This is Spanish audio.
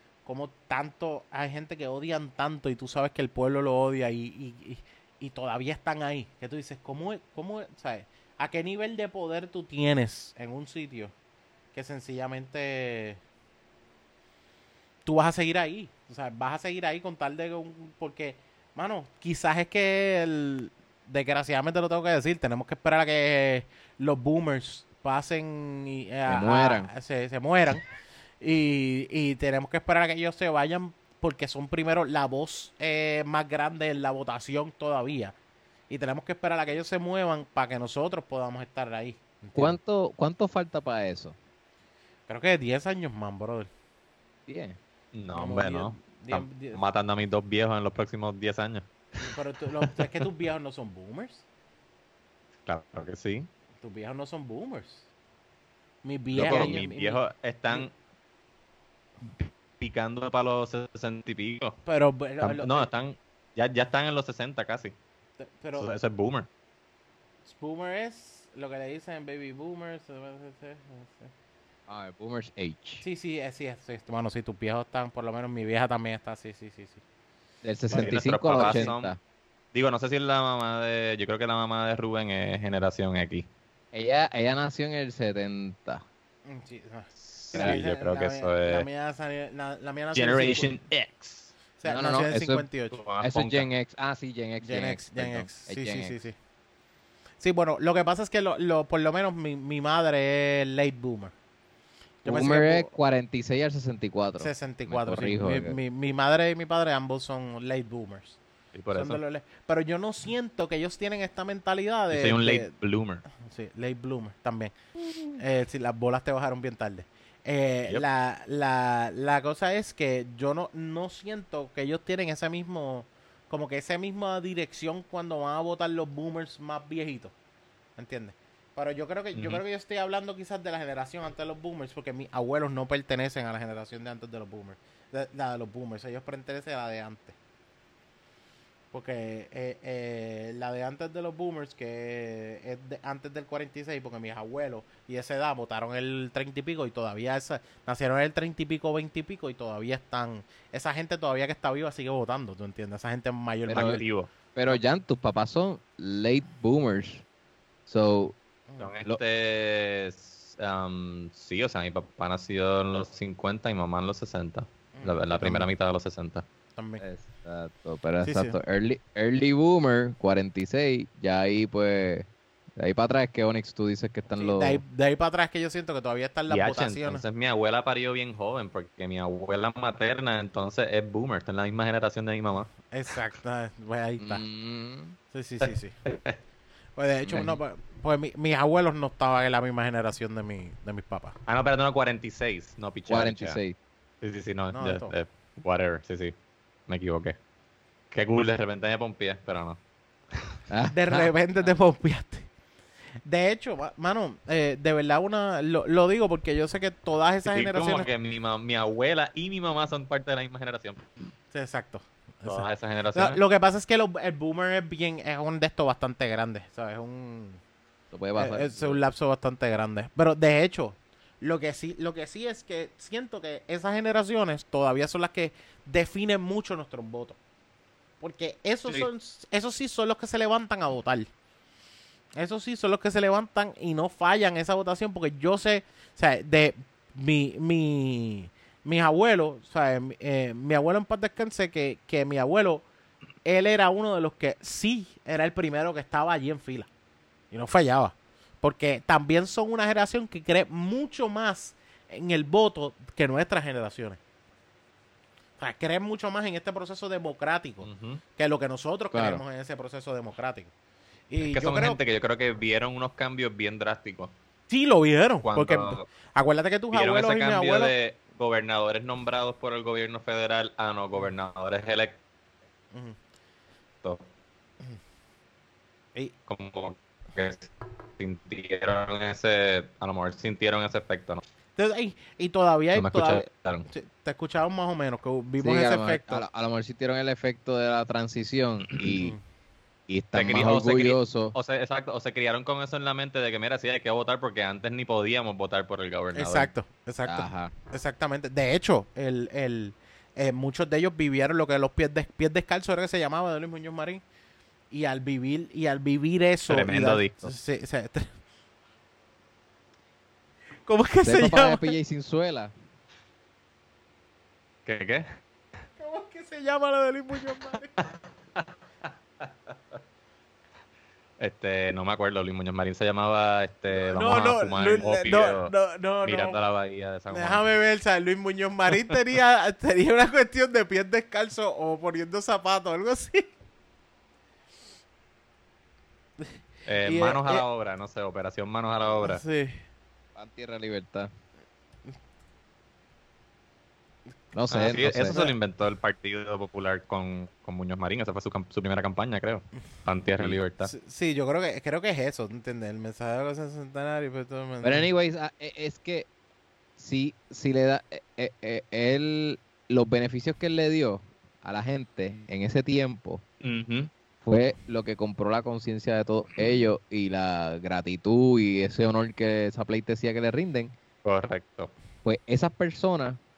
cómo tanto, hay gente que odian tanto y tú sabes que el pueblo lo odia y, y, y- y todavía están ahí. Que tú dices, ¿cómo, cómo, es- sabes? ¿A qué nivel de poder tú tienes en un sitio que sencillamente tú vas a seguir ahí? O sea, vas a seguir ahí con tal de, un- porque, mano, quizás es que el, desgraciadamente lo tengo que decir, tenemos que esperar a que los boomers pasen y eh, a- a- mueran. se, se mueran y, y tenemos que esperar a que ellos se vayan porque son primero la voz eh, más grande en la votación todavía y tenemos que esperar a que ellos se muevan para que nosotros podamos estar ahí. ¿entiendes? ¿Cuánto, ¿Cuánto falta para eso? Creo que 10 años más, brother. Bien. No, Como hombre, no. Están matando a mis dos viejos en los próximos 10 años. Pero tú- lo- es que tus viejos no son boomers. Claro que sí. Tus viejos no son boomers. Mis Loco, viejos. mis viejos están picando para los 60 y pico. Pero, pero, Están- lo- no, están ya, ya están en los 60 casi. pero eso, eso es boomer. boomer es lo que le dicen baby boomers. Ah, el Boomer's Age. Sí, sí, es, sí, es, sí. Bueno, si tus viejos están, por lo menos mi vieja también está, sí, sí, sí, sí. Del nuestros 65 al papás 80. son- Digo, no sé si es la mamá de. Yo creo que la mamá de Rubén es generación X. Ella, ella nació en el 70. Mm, sí. Sí, La- yo creo la que mía- eso La es. mía, salió- la, la mía nació en Generation X. o sea, No, no, nació no, en eso es- 58. Tu mamá Eso es ponca. Gen X. Ah, sí, Gen X. Gen X, Gen. X. Sí, Gen sí, sí, sí. Sí, bueno, lo que pasa es que lo, lo- por lo menos mi, mi madre es late boomer. Me Boomer es que 46 al 64. 64. Me sí. corrijo, Mi, que- mi- mi madre y mi padre ambos son late boomers. Y por Son eso. de los le- Pero yo no siento que ellos tienen esta mentalidad de... Yo soy un de- late bloomer. Sí, late bloomer también. Eh, sí, las bolas te bajaron bien tarde. Eh, Yep. la, la, la cosa es que yo no, no siento que ellos tienen ese mismo, como que esa misma dirección cuando van a votar los boomers más viejitos. ¿Entiendes? Pero yo creo que yo creo que yo estoy hablando quizás de la generación antes de los boomers, porque mis abuelos no pertenecen a la generación de antes de los boomers. De, la de los boomers, ellos pertenecen a la de antes. Porque eh, eh, la de antes de los boomers, que es de antes del 46, porque mis abuelos y esa edad votaron el 30 y pico y todavía esa, nacieron el 30 y pico, 20 y pico y todavía están, esa gente todavía que está viva sigue votando, ¿tú entiendes? Esa gente mayor, Pero- mayor. activo. Pero Jan, tus papás son late boomers. So, Son Lo- este. um, sí, o sea, mi papá nació en los 50 y mamá en los 60. La, Mm, la primera mitad de los 60. También. exacto, pero Sí, sí. exacto. Early, early boomer, 46, ya ahí pues De ahí para atrás es que Onyx tú dices que están Sí, los... de, ahí, de ahí para atrás que yo siento que todavía están las votaciones. entonces mi abuela parió bien joven, porque mi abuela materna entonces es boomer, está en la misma generación de mi mamá. Exacto, ah, pues ahí está. Mm, Sí, sí, sí, sí. Pues de hecho, no, pues, pues mi- mis abuelos no estaban en la misma generación de, mi, de mis papás. Ah, no, pero no, 46, no, pichar. 46. Sí, sí, sí, no, No, ya, esto- eh, whatever, sí, sí, me equivoqué. Qué cool, de repente me pompié, pero no. Ah, De repente te pompeaste. De hecho, ma- mano, eh, de verdad una lo, lo digo porque yo sé que todas esas Sí, como generaciones... que mi, mi abuela y mi mamá son parte de la misma generación. Sí, exacto. Todas exacto. esas Lo, generaciones. lo que pasa es que lo- el boomer es bien, es un de estos bastante grande, ¿sabes? Es un, Eso puede pasar. es, es un lapso bastante grande. Pero de hecho, lo que sí, lo que sí es que siento que esas generaciones todavía son las que definen mucho nuestros votos. Porque esos Sí. son, esos sí son los que se levantan a votar. Esos sí son los que se levantan y no fallan esa votación porque yo sé, o sea, de mi, mi, mis abuelos, o sea, mi, eh, mi abuelo en paz descanse, que, que mi abuelo, él era uno de los que sí era el primero que estaba allí en fila. Y no fallaba. Porque también son una generación que cree mucho más en el voto que nuestras generaciones. O sea, creen mucho más en este proceso democrático que lo que nosotros Claro. creemos en ese proceso democrático. Y Es que yo son creo gente que yo creo que vieron unos cambios bien drásticos. sí lo vieron. Cuando Porque acuérdate que tus abuelos y mi abuelo. de gobernadores nombrados por el gobierno federal a no gobernadores electos. Y- Como que sintieron ese, a lo mejor sintieron ese efecto, ¿no? entonces, y, y todavía, hay, No todavía escucharon. te escuchaban más o menos, que Sí, vimos a, ese lo mejor, efecto. a, lo, a lo mejor sintieron el efecto de la transición y. y están Se más o se orgullosos. O sea, exacto, o se criaron con eso en la mente de que, mira, sí hay que votar porque antes ni podíamos votar por el gobernador. Exacto, exacto. Ajá. Exactamente. De hecho, el, el, eh, muchos de ellos vivieron lo que los pies, des- pies descalzos era que se llamaba de Luis Muñoz Marín. Y al vivir, y al vivir eso. Tremendo dar- disco. sí, sí, tre- ¿Cómo es que se ¿Ustedes papá de llama? PJ Sinzuela? ¿Qué, qué? ¿Cómo es que se llama lo de Luis Muñoz Marín? Este, no me acuerdo, Luis Muñoz Marín se llamaba, este, No, vamos no, a fumar Luis- opio no, no, no, mirando no. a la bahía de San Juan. Déjame ver, ¿sabes? Luis Muñoz Marín tenía, tenía una cuestión de pies descalzos o poniendo zapatos, algo así. Eh, manos a eh, la obra, no sé, operación manos a la obra. Sí. Pan, Tierra, Libertad. No sé, Ah, sí, no eso sé. se lo inventó el Partido Popular con, con Muñoz Marín, esa fue su, su primera campaña, creo. Pan, Tierra y Libertad. Sí, sí, yo creo que creo que es eso, ¿entiendes? El mensaje de los centenarios. pues, todo el Pero anyways, ah, e- es que si, si le da eh, eh, eh, él los beneficios que él le dio a la gente en ese tiempo fue lo que compró la conciencia de todos ellos y la gratitud y ese honor que esa pleitesía que le rinden, Correcto. pues esas personas